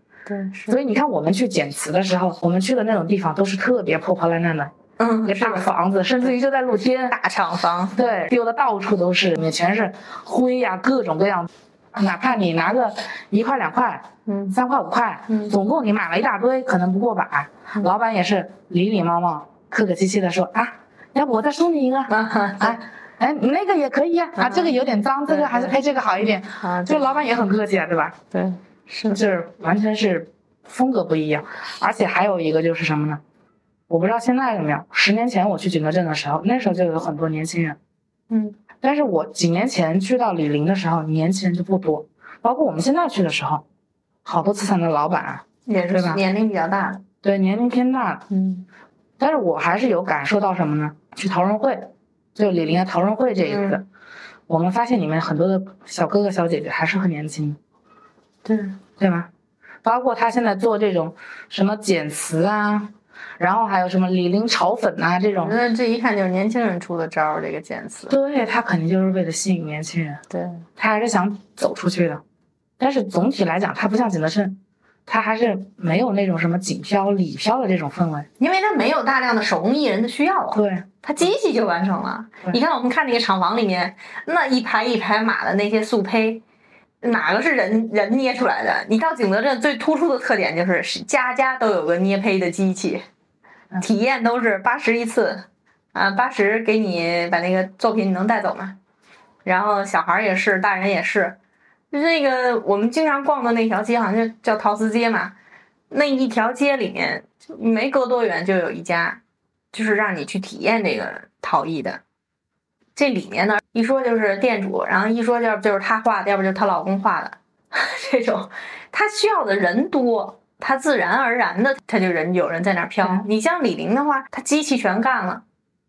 对，所以你看，我们去捡瓷的时候，我们去的那种地方都是特别破破烂烂的，嗯，一个大房子，甚至于就在露天，大厂房，对，丢的到处都是，里面全是灰呀，各种各样。哪怕你拿个一块两块，嗯，三块五块，嗯，总共你买了一大堆，可能不过百。老板也是礼礼貌貌、客客气气的说啊，要不我再送你一个？啊哎哎，那个也可以呀，啊，这个有点脏，这个还是配这个好一点。啊，就老板也很客气啊，对吧？对，是的，就是完全是风格不一样，而且还有一个就是什么呢？我不知道现在怎么样。十年前我去景德镇的时候，那时候就有很多年轻人，嗯。但是我几年前去到李林的时候，年轻人就不多，包括我们现在去的时候，好多资产的老板啊，也对吧？是年龄比较大，对年龄偏大的，嗯。但是我还是有感受到什么呢？去陶人会，就李林的陶人会这一次，嗯。我们发现里面很多的小哥哥小姐姐还是很年轻，对，对吗？包括他现在做这种什么剪瓷啊，然后还有什么李林炒粉啊这种我觉，得这一看就是年轻人出的招儿，这个剪词，对他肯定就是为了吸引年轻人，对，他还是想走出去的。但是总体来讲，他不像景德镇，他还是没有那种什么锦漂、李漂的这种氛围。因为他没有大量的手工艺人的需要啊，对，它机器就完成了。你看我们看那个厂房里面，那一排一排码的那些素胚，哪个是人人捏出来的？你到景德镇最突出的特点就是是家家都有个捏胚的机器，嗯体验都是八十一次，啊，八十给你把那个作品你能带走吗？然后小孩儿也是，大人也是。那个我们经常逛的那条街，好像就叫陶瓷街嘛。那一条街里面，没隔多远就有一家，就是让你去体验这个陶艺的。这里面呢，一说就是店主，然后一说要不就是她画的，要不就是她老公画的，这种，她需要的人多，她自然而然的他就人有人在那儿飘。嗯你像李玲的话，她机器全干了。